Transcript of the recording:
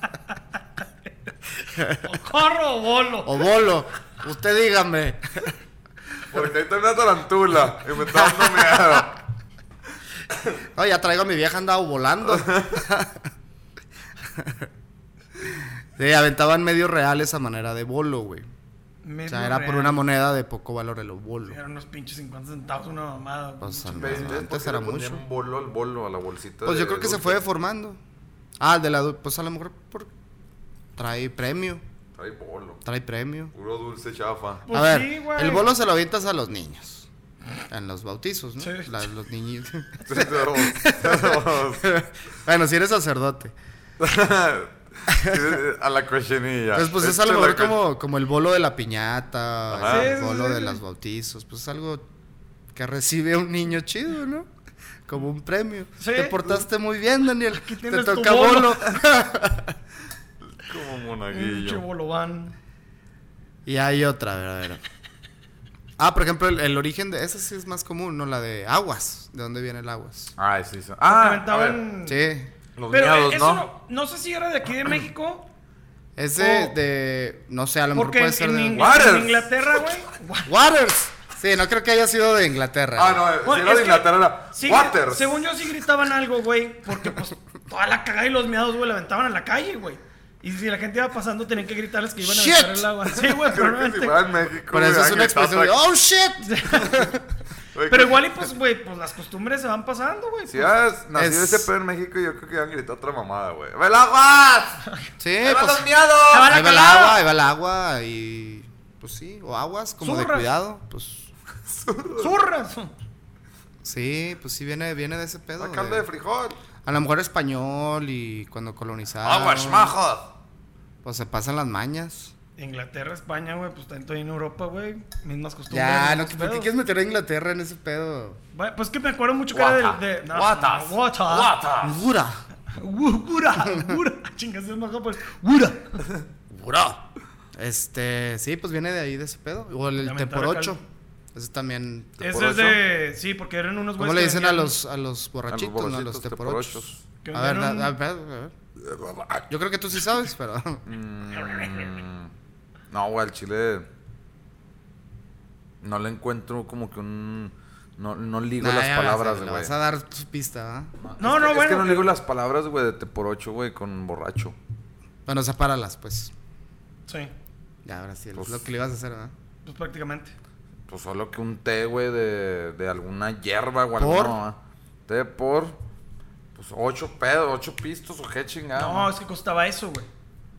O corro o bolo. O bolo. Usted dígame. Porque ahí está una tarantula y me está dando miedo. No, ya traigo a mi vieja andado volando. sí, aventaban medios reales a manera de bolo, güey. O sea, era por una moneda de poco valor el obolo. Eran unos pinches 50 centavos, una mamada. O sea, pinche no. ¿Ves? pedo. ¿Ves antes por qué era le ponían mucho. bolo al bolo, a la bolsita Pues de yo creo que se dulce? fue deformando. Ah, el de la... du- Pues a lo mejor por- trae premio. Trae bolo. Trae premio. Puro dulce chafa. Pues a ver, sí, güey. el bolo se lo avientas a los niños. En los bautizos, ¿no? Sí. La- los niños. Tres dedos. tres dedos. bueno, si eres sacerdote. a la cochinilla. Pues, pues es Échale algo Este, la co- como, como el bolo de la piñata, Ajá. el Sí, sí, bolo sí, de sí. los bautizos, pues es algo que recibe un niño chido, ¿no? Como un premio. Sí. Te portaste muy bien, Daniel. Te tienes tu toca bolo. bolo. Como Pinche monaguillo. bolobán. y hay otra, a ver, a ver. Ah, por ejemplo, el, el origen de. Esa sí es más común, ¿no? La de aguas. ¿De dónde viene el aguas? Ay, sí. sí. Porque Ah, a ver, aventaban- Sí. los Pero miados, eh, eso ¿no? no, no sé si era de aquí de México, Es de, Oh. de- No sé, a lo mejor porque puede en, ser en de. Ingl- Waters. en Inglaterra, güey. Waters. Sí, no creo que haya sido de Inglaterra. Ah, güey. no, eh, Bueno, si era de es que- Inglaterra era Sí, Waters. Según yo sí gritaban algo, güey, porque pues toda la cagada y los miados, güey, la aventaban a la calle, güey. Y si la gente iba pasando, tenían que gritarles que iban a Shit. aventar el agua. Sí, güey, Creo que si probablemente. fuera en México. Por güey, eso es una ahí está, expresión de. ¡Oh, shit! güey, Pero que- igual y pues, güey, pues las costumbres se van pasando, güey. Si pues. ah. hubieras nacido Es- ese pedo en México, yo creo que iban a gritar otra mamada, güey. ¡Ve el agua! Sí, ¡Ve pues. los miados! Se van a Ahí va el cagar. agua, ahí va el agua y. Pues sí, o aguas, como de Zurras. cuidado. Pues ¡Zurras! sí, pues sí, viene, viene de ese pedo. La caldo de- de frijol. A lo mejor español y cuando colonizaron. ¡Aguas, majos! Pues se pasan las mañas. Inglaterra, España, güey, pues tanto ahí en Europa, güey. Mismas costumbres. Ya, no, mismos que- ¿por qué pedos. quieres meter a Inglaterra en ese pedo? Bueno, Pues que me acuerdo mucho que era Guata. de... de no, Guatas. no, guata. Guatas. ¡Gura! Gu- Gura, gura. Chingas, es más pues. Gura. ¡Gura! Este, sí, pues viene de ahí de ese pedo. O el, Lamentar te por acá ocho. Ese también. te por Ese es ocho. de... Sí, porque eran unos güeyes ¿Cómo le que dicen a vendían- los, a los borrachitos, no? A los borrachitos, te por ochos. que A ver, da- vendían da- a un- ver, a ver. Yo creo que tú sí sabes, pero. Mm, No, güey, al chile. No le encuentro como que un. No, no ligo Nah, las ya palabras, vas a- le güey. Vas a dar tu pista, ¿va? No, es no, que, Es que bueno, no que- ligo las palabras, güey, de te por ocho, güey, con borracho. Bueno, sepáralas, pues. Sí, Ya, ahora sí, Pues- es lo que le ibas a hacer, ¿verdad? pues prácticamente. Pues solo que un té, güey, de, de alguna hierba, güey. ¿Por? Té por. Pues ocho pedos, ocho pistos o qué Ah, chingado. No, es que costaba eso, güey.